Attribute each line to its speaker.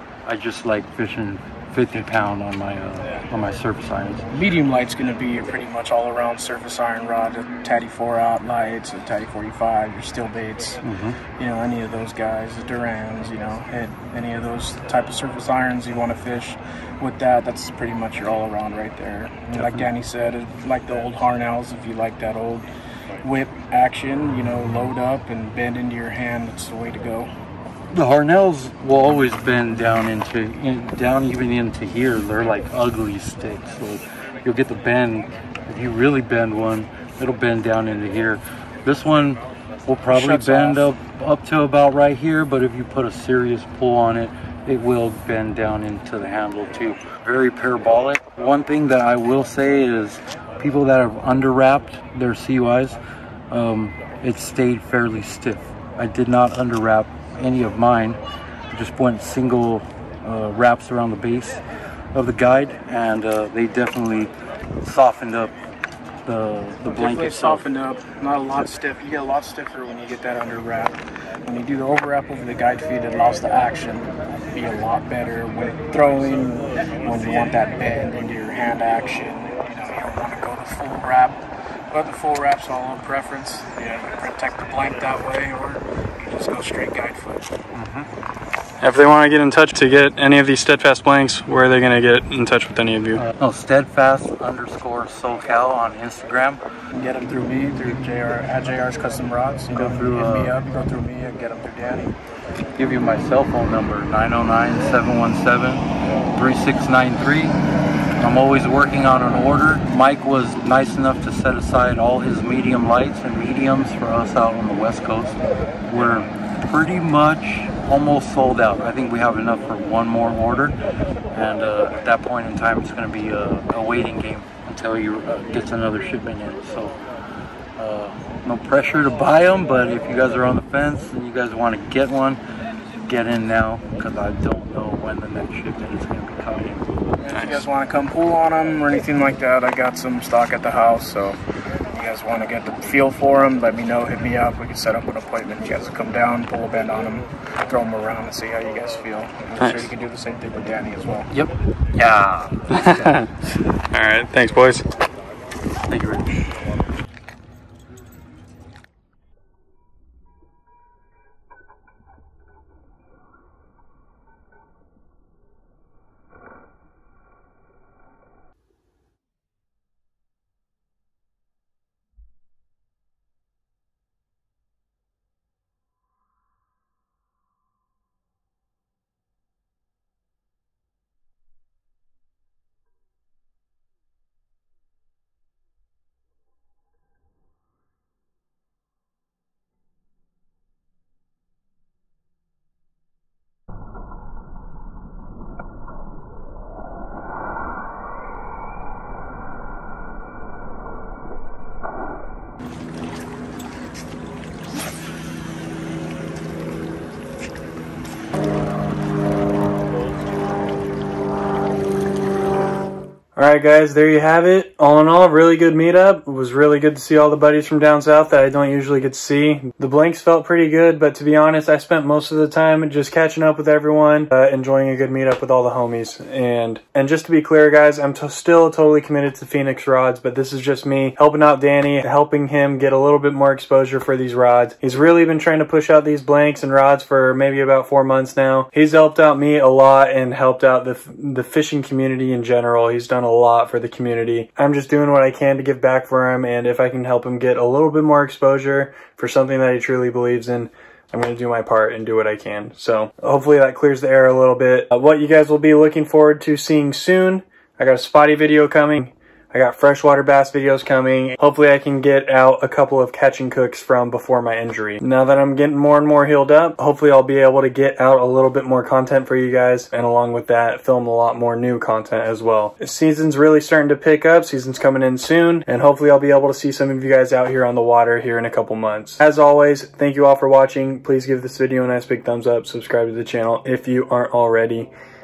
Speaker 1: I just like fishing 50 pound on my uh, on my surface irons.
Speaker 2: Medium light's going to be your pretty much all-around surface iron rod. A Tady 4 out lights, a Tady 45, your steel baits.
Speaker 1: Mm-hmm.
Speaker 2: You know, any of those guys, the Durans. You know, any of those type of surface irons you want to fish with that. That's pretty much your all-around right there. And like Danny said, like the old Harnells, if you like that old whip action, you know, load up and bend into your hand. That's the way to go.
Speaker 1: The Harnells will always bend down into in, down even into here. They're like ugly sticks, so you'll get the bend. If you really bend one, it'll bend down into here. This one will probably
Speaker 2: Shuts
Speaker 1: bend
Speaker 2: off.
Speaker 1: up up to about right here, but if you put a serious pull on it, it will bend down into the handle too. Very parabolic. One thing that I will say is people that have underwrapped their CUIs, um, it stayed fairly stiff. I did not underwrap any of mine. I just went single uh, wraps around the base of the guide, and uh, they definitely softened up the the blanket.
Speaker 2: softened up. Not a lot stiff. You get a lot stiffer when you get that under wrap. When you do the over wrap over the guide feed, it allows the action to be a lot better when throwing. When you want that bend into your hand action, you know you don't want to go the full wrap. But the full wrap's all on preference. Yeah, you protect the blank that way, or you just go straight guide foot.
Speaker 3: If they want to get in touch to get any of these steadfast blanks, where are they going to get in touch with any of you?
Speaker 1: Uh, no, steadfast underscore SoCal on Instagram.
Speaker 2: Get them through me, through JR at JR's Custom Rods. You
Speaker 1: Go through,
Speaker 2: hit me
Speaker 1: uh,
Speaker 2: up, go through me, and get them through Danny.
Speaker 1: Give you my cell phone number 909-717-3693. I'm always working on an order. Mike was nice enough to set aside all his medium lights and mediums for us out on the West Coast. We're pretty much almost sold out. I think we have enough for one more order, and uh, at that point in time, it's going to be a, a waiting game until he uh, gets another shipment in. So, uh, no pressure to buy them, but if you guys are on the fence and you guys want to get one, get in now because I don't know when the next shipment is going to be coming.
Speaker 2: If you guys want to come pull on them or anything like that, I got some stock at the house. So if you guys want to get the feel for them, let me know. Hit me up. We can set up an appointment. You guys will come down, pull a bend on them, throw them around, and see how you guys feel. I'm
Speaker 3: Nice.
Speaker 2: sure you can do the same thing with Danny as well.
Speaker 1: Yep. Yeah.
Speaker 3: All right, thanks, boys.
Speaker 1: Thank you, Rich. Thank you.
Speaker 3: All right, guys, there you have it. All in all, really good meetup. It was really good to see all the buddies from down south that I don't usually get to see. The blanks felt pretty good, but to be honest, I spent most of the time just catching up with everyone, uh, enjoying a good meetup with all the homies. And and just to be clear, guys, I'm still totally committed to Phoenix rods, but this is just me helping out Danny, helping him get a little bit more exposure for these rods. He's really been trying to push out these blanks and rods for maybe about four months now. He's helped out me a lot and helped out the the fishing community in general. He's done a lot for the community. I'm just doing what I can to give back for him, and if I can help him get a little bit more exposure for something that he truly believes in, I'm going to do my part and do what I can. So hopefully that clears the air a little bit. Uh, what you guys will be looking forward to seeing soon, I got a spotty video coming. I got freshwater bass videos coming. Hopefully I can get out a couple of catching cooks from before my injury. Now that I'm getting more and more healed up, hopefully I'll be able to get out a little bit more content for you guys. And along with that, film a lot more new content as well. Season's really starting to pick up. Season's coming in soon. And hopefully I'll be able to see some of you guys out here on the water here in a couple months. As always, thank you all for watching. Please give this video a nice big thumbs up. Subscribe to the channel if you aren't already.